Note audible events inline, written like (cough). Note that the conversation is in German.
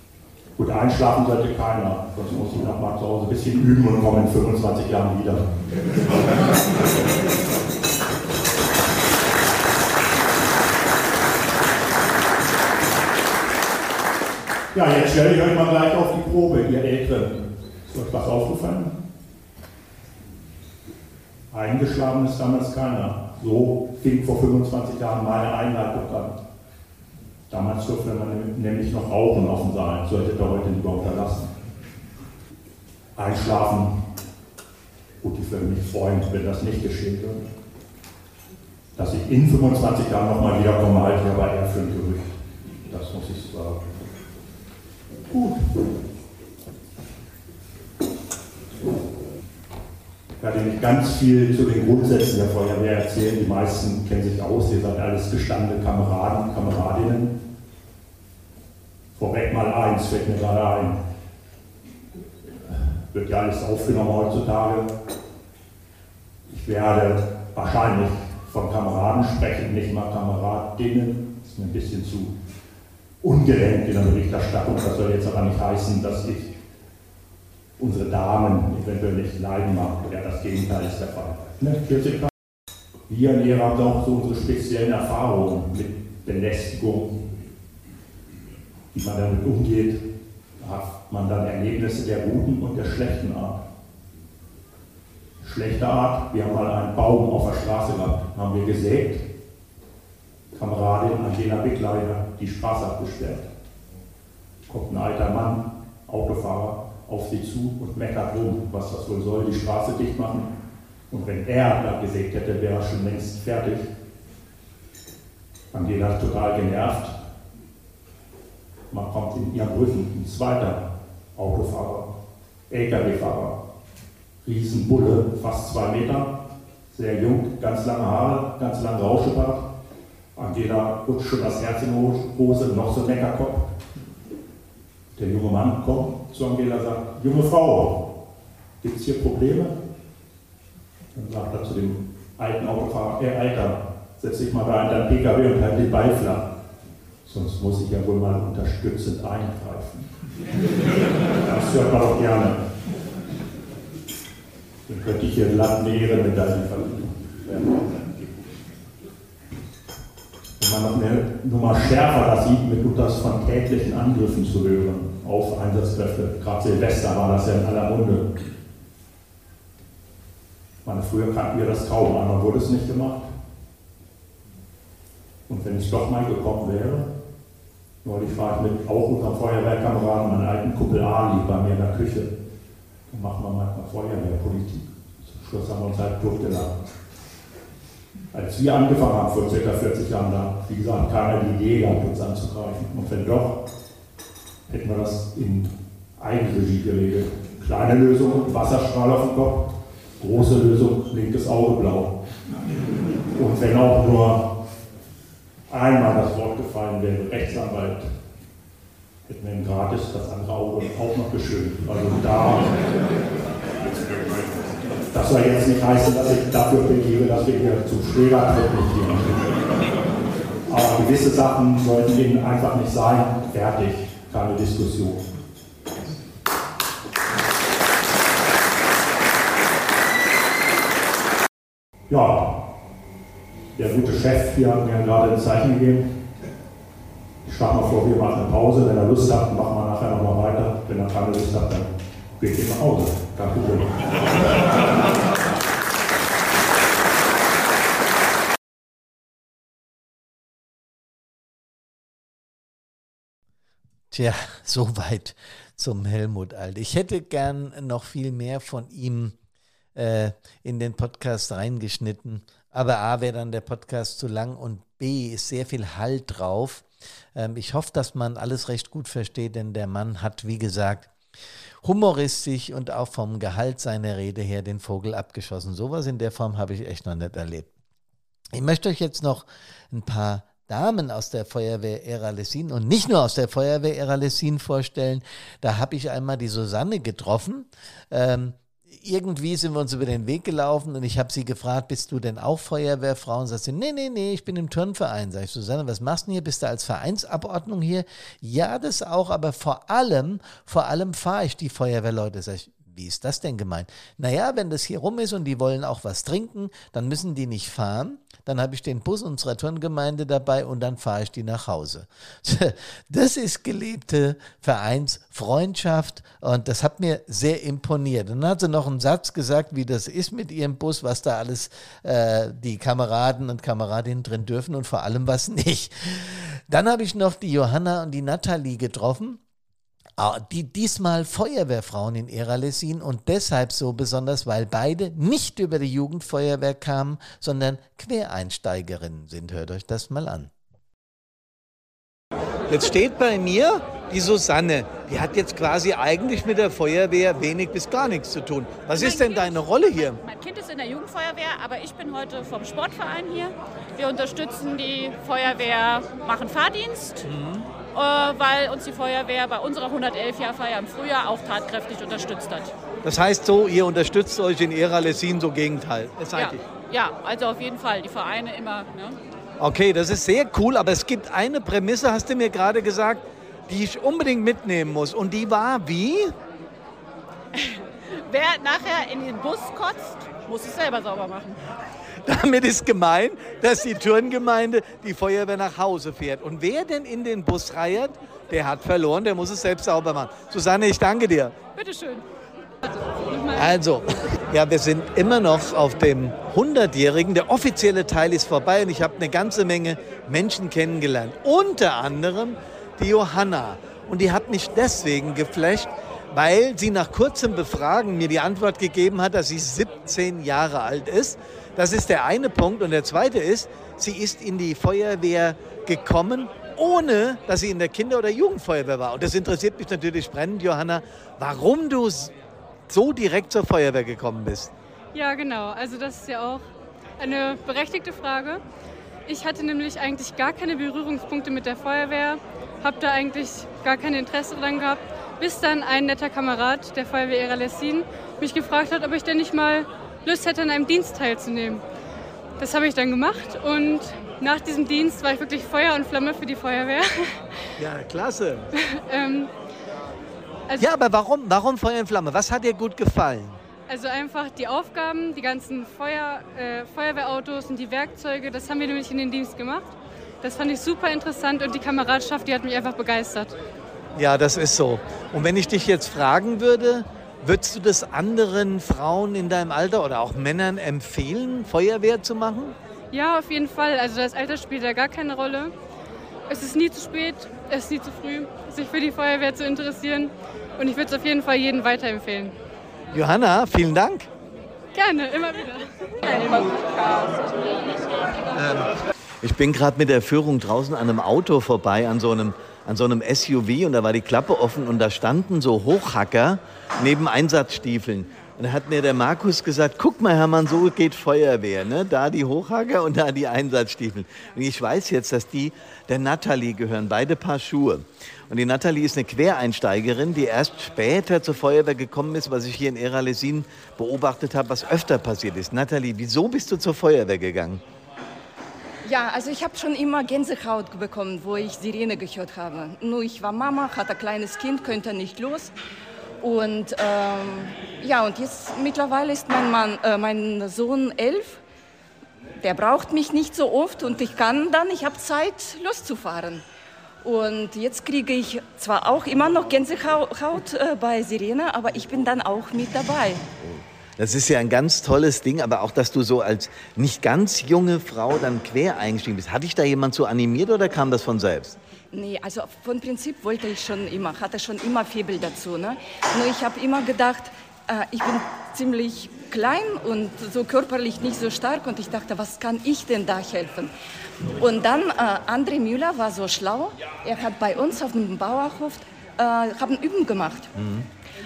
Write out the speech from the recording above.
Gut, einschlafen sollte keiner, sonst muss ich noch mal zu Hause ein bisschen üben und komme in 25 Jahren wieder. Ja, jetzt stelle ich euch mal gleich auf die Probe, ihr Älteren. Ist euch was aufgefallen? Eingeschlafen ist damals keiner. So fing vor 25 Jahren meine Einleitung an. Damals durfte man nämlich noch rauchen auf dem Saal. Sollte er heute lieber unterlassen. Einschlafen. Gut, ich würde mich freuen, wenn das nicht geschehen würde. Dass ich in 25 Jahren nochmal wiederkomme, halte ich aber eher für ein Gerücht. Das muss ich sagen. Gut. Ich werde nicht ganz viel zu den Grundsätzen der Feuerwehr erzählen. Die meisten kennen sich aus. Ihr seid alles gestandene Kameraden, Kameradinnen. Vorweg mal eins, fällt mir gerade ein. Wird ja alles aufgenommen heutzutage. Ich werde wahrscheinlich von Kameraden sprechen, nicht mal Kameradinnen. Das ist mir ein bisschen zu ungelenkt in der Berichterstattung. Das soll jetzt aber nicht heißen, dass ich unsere Damen eventuell nicht leiden mag. Ja, das Gegenteil ist der Fall. Ne? 40 Wir in Ihrer haben auch so unsere speziellen Erfahrungen mit Belästigung, wie man damit umgeht. Da hat man dann Erlebnisse der guten und der schlechten Art. Schlechte Art, wir haben mal einen Baum auf der Straße gehabt, haben wir gesägt, Kameradin Angela Bickleider die Straße abgesperrt. Kommt ein alter Mann, Autofahrer, auf sie zu und meckert rum, was das wohl soll, die Straße dicht machen. Und wenn er da gesägt hätte, wäre er schon längst fertig. Angela ist total genervt. Man kommt in ihren Rücken ein zweiter Autofahrer, LKW-Fahrer, Riesenbulle, fast zwei Meter, sehr jung, ganz lange Haare, ganz lange Rauschebart. Angela rutscht schon das Herz in die Hose, noch so ein Neckerkopf. Der junge Mann kommt zu Angela und sagt, junge Frau, gibt es hier Probleme? Dann sagt er zu dem alten Autofahrer, ey Alter, setz dich mal da in dein Pkw und halt den Ball. Sonst muss ich ja wohl mal unterstützend eingreifen. (laughs) Das hört man doch gerne. Dann könnte ich hier glatt eine Ehrenmedaille verliehen. Wenn man noch eine Nummer schärfer das sieht, mitunter von täglichen Angriffen zu hören auf Einsatzkräfte. Gerade Silvester war das ja in aller Munde. Ich meine, früher kannten wir das kaum, einmal wurde es nicht gemacht. Und wenn es doch mal gekommen wäre, neulich war ich mit auch unserem Feuerwehrkameraden meinen alten Kumpel Ali bei mir in der Küche. Da machen wir manchmal Feuerwehrpolitik. Zum Schluss haben wir uns halt totgeladen. Als wir angefangen haben vor ca. 40 Jahren, da, wie gesagt, keiner die Idee gehabt, uns anzugreifen. Und wenn doch, hätten wir das in Eigenregie geregelt. Kleine Lösung, Wasserstrahl auf dem Kopf, große Lösung, linkes Auge blau. Und wenn auch nur einmal das Wort gefallen wäre, Rechtsanwalt, hätten wir ihm gratis das andere Auge auch noch geschönt. Also da, das soll jetzt nicht heißen, dass ich dafür plädiere, dass wir hier zum Schlägertritt gehen. Aber gewisse Sachen sollten eben einfach nicht sein. Fertig, keine Diskussion. Ja, der gute Chef hier hat mir gerade ein Zeichen gegeben. Ich schlage mal vor, wir machen eine Pause. Wenn er Lust hat, machen wir nachher nochmal weiter. Wenn er keine Lust hat, dann geht ihr nach Hause. Danke schön. Tja, soweit zum Helmut Alt. Ich hätte gern noch viel mehr von ihm äh, in den Podcast reingeschnitten. Aber A wäre dann der Podcast zu lang und B ist sehr viel Halt drauf. Ähm, ich hoffe, dass man alles recht gut versteht, denn der Mann hat, wie gesagt, humoristisch und auch vom Gehalt seiner Rede her den Vogel abgeschossen. Sowas in der Form habe ich echt noch nicht erlebt. Ich möchte euch jetzt noch ein paar Damen aus der Feuerwehr Ära Lessin und nicht nur aus der Feuerwehr Ära Lessin vorstellen. Da habe ich einmal die Susanne getroffen. Ähm, irgendwie sind wir uns über den Weg gelaufen und ich habe sie gefragt, bist du denn auch Feuerwehrfrau? Und sagt sie, nee, nee, nee, ich bin im Turnverein. Sag ich, Susanne, was machst du denn hier? Bist du als Vereinsabordnung hier? Ja, das auch, aber vor allem, vor allem fahre ich die Feuerwehrleute. Sag ich, wie ist das denn gemeint? Naja, wenn das hier rum ist und die wollen auch was trinken, dann müssen die nicht fahren. Dann habe ich den Bus unserer Turngemeinde dabei und dann fahre ich die nach Hause. (laughs) Das ist gelebte Vereinsfreundschaft und das hat mir sehr imponiert. Und dann hat sie noch einen Satz gesagt, wie das ist mit ihrem Bus, was da alles äh, die Kameraden und Kameradinnen drin dürfen und vor allem was nicht. Dann habe ich noch die Johanna und die Nathalie getroffen die diesmal Feuerwehrfrauen in Eralessin und deshalb so besonders, weil beide nicht über die Jugendfeuerwehr kamen, sondern Quereinsteigerinnen sind. Hört euch das mal an. Jetzt steht bei mir die Susanne. Die hat jetzt quasi eigentlich mit der Feuerwehr wenig bis gar nichts zu tun. Was ist denn deine Rolle hier? Mein Kind ist in der Jugendfeuerwehr, aber ich bin heute vom Sportverein hier. Wir unterstützen die Feuerwehr, machen Fahrdienst. Mhm weil uns die Feuerwehr bei unserer 111-Jahr-Feier im Frühjahr auch tatkräftig unterstützt hat. Das heißt so, ihr unterstützt euch in Ära Lessin so Gegenteil. Ja, ja, also auf jeden Fall, die Vereine immer. Ne? Okay, das ist sehr cool, aber es gibt eine Prämisse, hast du mir gerade gesagt, die ich unbedingt mitnehmen muss. Und die war wie? (laughs) Wer nachher in den Bus kotzt, muss es selber sauber machen. Damit ist gemeint, dass die Turngemeinde die Feuerwehr nach Hause fährt. Und wer denn in den Bus reiert, der hat verloren, der muss es selbst sauber machen. Susanne, ich danke dir. Bitteschön. Also, ja, wir sind immer noch auf dem 100-Jährigen. Der offizielle Teil ist vorbei und ich habe eine ganze Menge Menschen kennengelernt. Unter anderem die Johanna. Und die hat mich deswegen geflasht, weil sie nach kurzem Befragen mir die Antwort gegeben hat, dass sie 17 Jahre alt ist das ist der eine Punkt. Und der zweite ist, sie ist in die Feuerwehr gekommen, ohne dass sie in der Kinder- oder Jugendfeuerwehr war. Und das interessiert mich natürlich brennend, Johanna, warum du so direkt zur Feuerwehr gekommen bist. Ja, genau. Also das ist ja auch eine berechtigte Frage. Ich hatte nämlich eigentlich gar keine Berührungspunkte mit der Feuerwehr, habe da eigentlich gar kein Interesse dran gehabt, bis dann ein netter Kamerad der Feuerwehr Era Lessin mich gefragt hat, ob ich denn nicht mal Lust hätte, an einem Dienst teilzunehmen. Das habe ich dann gemacht und nach diesem Dienst war ich wirklich Feuer und Flamme für die Feuerwehr. (laughs) Ja, klasse. (laughs) ähm, also ja, aber warum, warum Feuer und Flamme? Was hat dir gut gefallen? Also einfach die Aufgaben, die ganzen Feuer, äh, Feuerwehrautos und die Werkzeuge, das haben wir nämlich in den Dienst gemacht. Das fand ich super interessant und die Kameradschaft, die hat mich einfach begeistert. Ja, das ist so. Und wenn ich dich jetzt fragen würde, würdest du das anderen Frauen in deinem Alter oder auch Männern empfehlen, Feuerwehr zu machen? Ja, auf jeden Fall. Also das Alter spielt da gar keine Rolle. Es ist nie zu spät, es ist nie zu früh, sich für die Feuerwehr zu interessieren. Und ich würde es auf jeden Fall jedem weiterempfehlen. Johanna, vielen Dank. Gerne, immer wieder. Ich bin gerade mit der Führung draußen an einem Auto vorbei, an so einem, an so einem SUV und da war die Klappe offen und da standen so Hochhacker neben Einsatzstiefeln. Und da hat mir der Markus gesagt, guck mal Hermann, so geht Feuerwehr. Ne? Da die Hochhacker und da die Einsatzstiefel. Und ich weiß jetzt, dass die der Natalie gehören, beide Paar Schuhe. Und die Natalie ist eine Quereinsteigerin, die erst später zur Feuerwehr gekommen ist, was ich hier in Eralesin beobachtet habe, was öfter passiert ist. Natalie, wieso bist du zur Feuerwehr gegangen? Ja, also ich habe schon immer Gänsehaut bekommen, wo ich Sirene gehört habe. Nur ich war Mama, hatte ein kleines Kind, könnte nicht los. Und ähm, ja, und jetzt mittlerweile ist mein Mann, äh, mein Sohn elf. Der braucht mich nicht so oft und ich kann dann, ich habe Zeit, loszufahren. Und jetzt kriege ich zwar auch immer noch Gänsehaut äh, bei Sirene, aber ich bin dann auch mit dabei. Das ist ja ein ganz tolles Ding, aber auch, dass du so als nicht ganz junge Frau dann quer eingestiegen bist. Hat dich da jemand so animiert oder kam das von selbst? Nee, also von Prinzip wollte ich schon immer, hatte schon immer Febel dazu. Ne? Nur ich habe immer gedacht, äh, ich bin ziemlich klein und so körperlich nicht so stark und ich dachte, was kann ich denn da helfen? Und dann äh, André Müller war so schlau, er hat bei uns auf dem Bauerhof äh, haben Üben gemacht. Mhm.